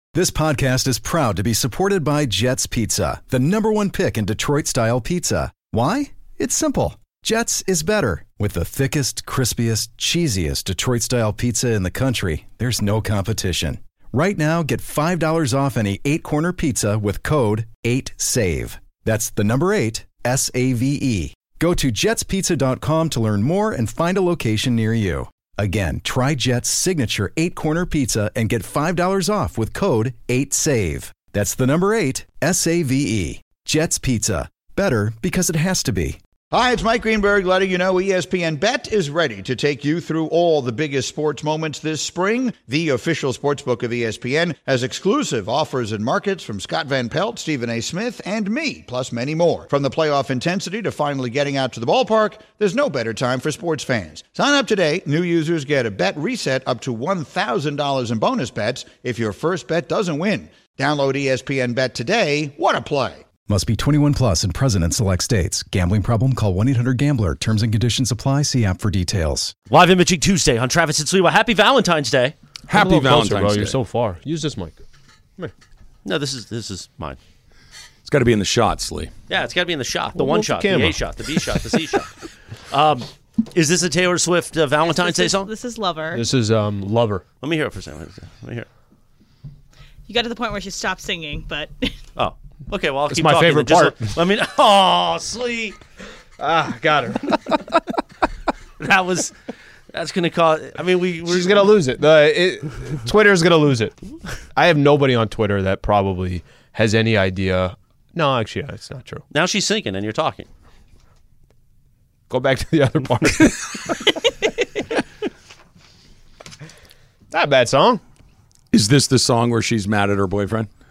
This podcast is proud to be supported by Jets Pizza, the number one pick in Detroit style pizza. Why? It's simple. Jets is better. With the thickest, crispiest, cheesiest Detroit style pizza in the country, there's no competition. Right now, get $5 off any eight corner pizza with code 8SAVE. That's the number eight, S A V E. Go to jetspizza.com to learn more and find a location near you. Again, try Jet's signature eight corner pizza and get $5 off with code 8SAVE. That's the number eight, S A V E. Jet's Pizza. Better because it has to be. Hi, it's Mike Greenberg letting you know E ESPN Bet is ready to take you through all the biggest sports moments this spring. The official sportsbook of E ESPN has exclusive offers and markets from Scott Van Pelt, Stephen A. Smith, and me, plus many more. From the playoff intensity to finally getting out to the ballpark, there's no better time for sports fans. Sign up today. New users get a bet reset up to $1,000 in bonus bets if your first bet doesn't win. Download E ESPN Bet today. What a play! Must be 21 plus and present in select states. Gambling problem? Call 1 800 Gambler. Terms and conditions apply. See app for details. Live imaging Tuesday on Travis and Sliwa. Happy Valentine's Day. Happy Valentine's bro. Day. You're so far. Use this mic. No, this is this is mine. it's got to be in the shots, Lee. Yeah, it's got to be in the shot, the Well, one what's the shot, the, camera? A shot, the B shot, the C shot. Um, is this a Taylor Swift uh, Valentine's this Day is, song? This is Lover. This is um lover. Let me hear it for a second. Let me hear. It. You got to the point where she stopped singing, but Oh, okay. Well, I'll keep my talking. favorite Just Let, let me. Oh, Slee, Ah, got her. that was. That's gonna cause. I mean, we. We're, She's gonna lose it. The it, Twitter's gonna lose it. I have nobody on Twitter that probably has any idea. No, actually, it's not true. Now she's sinking, and you're talking. Go back to the other part. not a bad song. Is this the song where she's mad at her boyfriend?